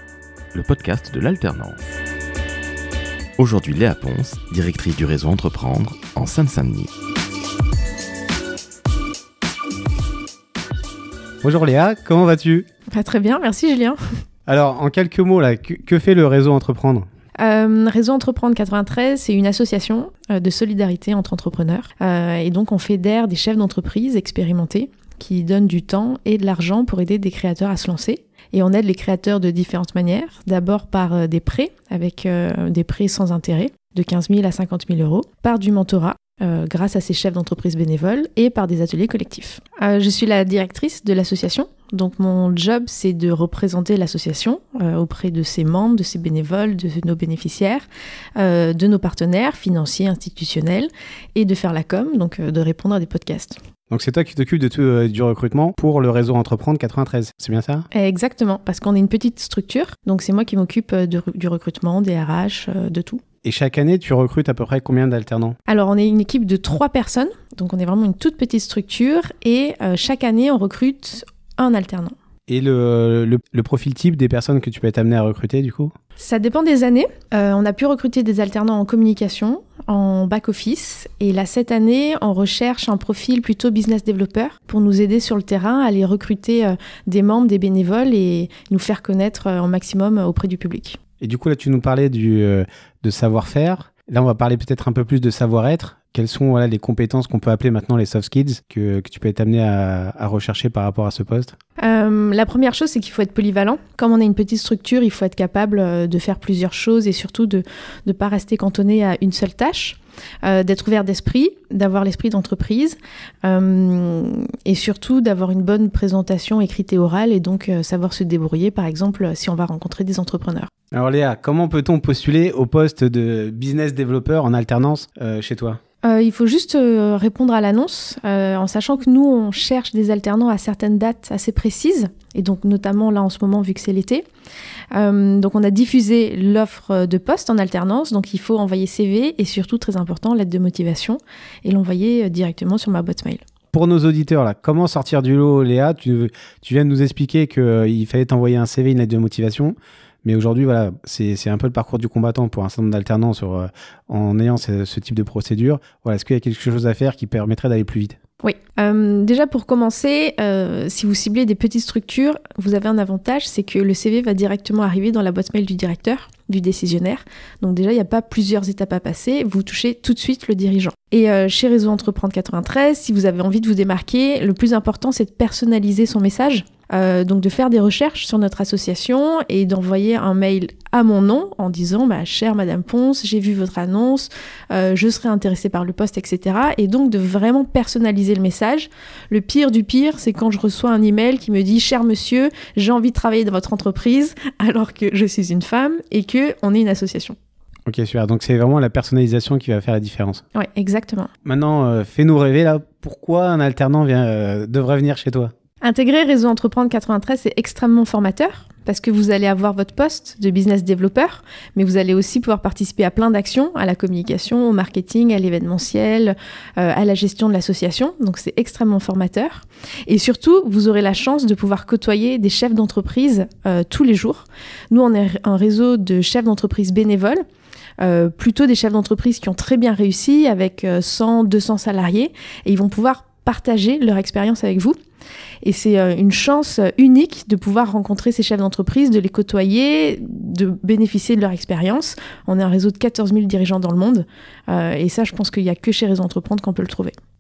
le podcast de l'alternance. Aujourd'hui, Léa Ponce, directrice du réseau Entreprendre en Seine-Saint-Denis. Bonjour Léa, comment vas-tu? Pas Très bien, merci Julien. Alors, en quelques mots, là, que, que fait le réseau Entreprendre? Euh, Réseau Entreprendre 93, c'est une association euh, de solidarité entre entrepreneurs. Euh, et donc, on fédère des chefs d'entreprise expérimentés qui donnent du temps et de l'argent pour aider des créateurs à se lancer. Et on aide les créateurs de différentes manières. D'abord par euh, des prêts, avec euh, des prêts sans intérêt, de 15 000 à 50 000 euros, par du mentorat. euh, grâce à ces chefs d'entreprise bénévoles et par des ateliers collectifs. Je suis la directrice de l'association, donc mon job c'est de représenter l'association auprès de ses membres, de ses bénévoles, de nos bénéficiaires, de nos partenaires financiers, institutionnels et de faire la com, donc de répondre à des podcasts. Donc, c'est toi qui t'occupes de tout, euh, du recrutement pour le réseau Entreprendre 93, c'est bien ça? Exactement, parce qu'on est une petite structure, donc c'est moi qui m'occupe euh, du recrutement, des RH, euh, de tout. Et chaque année, tu recrutes à peu près combien d'alternants? Alors, on est une équipe de trois personnes, donc on est vraiment une toute petite structure, et euh, chaque année, on recrute un alternant. Et le, le, le profil type des personnes que tu peux être amené à recruter, du coup? Ça dépend des années. Euh, on a pu recruter des alternants en communication, en back-office, et là, cette année, on recherche un profil plutôt business developer pour nous aider sur le terrain à aller recruter euh, des membres, des bénévoles et nous faire connaître euh, au maximum euh, auprès du public. Et du coup, là, tu nous parlais du, euh, de savoir-faire. Là, on va parler peut-être un peu plus de savoir-être. Quelles sont voilà, les compétences qu'on peut appeler maintenant les soft skills que, que tu peux être amené à, rechercher par rapport à ce poste? Euh, la première chose, c'est qu'il faut être polyvalent. Comme on est une petite structure, il faut être capable euh, de faire plusieurs choses et surtout de ne pas rester cantonné à une seule tâche, euh, d'être ouvert d'esprit, d'avoir l'esprit d'entreprise euh, et surtout d'avoir une bonne présentation écrite et orale et donc euh, savoir se débrouiller, par exemple, si on va rencontrer des entrepreneurs. Alors Léa, comment peut-on postuler au poste de business developer en alternance chez toi? Euh, il faut juste euh, répondre à l'annonce euh, en sachant que nous, on cherche des alternants à certaines dates assez précises, et donc notamment là en ce moment vu que c'est l'été. Euh, donc on a diffusé l'offre de poste en alternance, donc il faut envoyer CV et surtout très important, lettre de motivation, et l'envoyer euh, directement sur ma boîte mail. Pour nos auditeurs, là, comment sortir du lot, Léa? Tu, viens de nous expliquer qu'il fallait t'envoyer un CV, une lettre de motivation. Mais aujourd'hui, voilà, c'est un peu le parcours du combattant pour un certain nombre d'alternants euh, en ayant ce, ce type de procédure. Voilà, Est-ce qu'il y a quelque chose à faire qui permettrait d'aller plus vite? Oui. Euh, déjà pour commencer, euh, si vous ciblez des petites structures, vous avez un avantage, c'est que le CV va directement arriver dans la boîte mail du directeur, du décisionnaire. Donc déjà, il n'y a pas plusieurs étapes à passer, vous touchez tout de suite le dirigeant. Et euh, chez Réseau Entreprendre 93, si vous avez envie de vous démarquer, le plus important, c'est de personnaliser son message. Euh, donc de faire des recherches sur notre association et d'envoyer un mail à mon nom en disant bah, chère Madame Ponce, j'ai vu votre annonce, euh, je serais intéressée par le poste, etc. Et donc de vraiment personnaliser le message. Le pire du pire, c'est quand je reçois un email qui me dit cher monsieur, j'ai envie de travailler dans votre entreprise alors que je suis une femme et que on est une association. Ok, super. Donc c'est vraiment la personnalisation qui va faire la différence. Ouais, exactement. Maintenant, euh, fais-nous rêver là. Pourquoi un alternant vient, euh, devrait venir chez toi? Intégrer Réseau Entreprendre 93, c'est extrêmement formateur parce que vous allez avoir votre poste de business developer, mais vous allez aussi pouvoir participer à plein d'actions, à la communication, au marketing, à l'événementiel, euh, à la gestion de l'association. Donc c'est extrêmement formateur. Et surtout, vous aurez la chance de pouvoir côtoyer des chefs d'entreprise euh, tous les jours. Nous, on est un réseau de chefs d'entreprise bénévoles. euh, plutôt des chefs d'entreprise qui ont très bien réussi avec euh, 100, 200 salariés et ils vont pouvoir partager leur expérience avec vous. Et c'est euh, une chance euh, unique de pouvoir rencontrer ces chefs d'entreprise, de les côtoyer, de bénéficier de leur expérience. On est un réseau de 14 000 dirigeants dans le monde. euh, et ça, je pense qu'il n'y a que chez Réseau Entreprendre qu'on peut le trouver.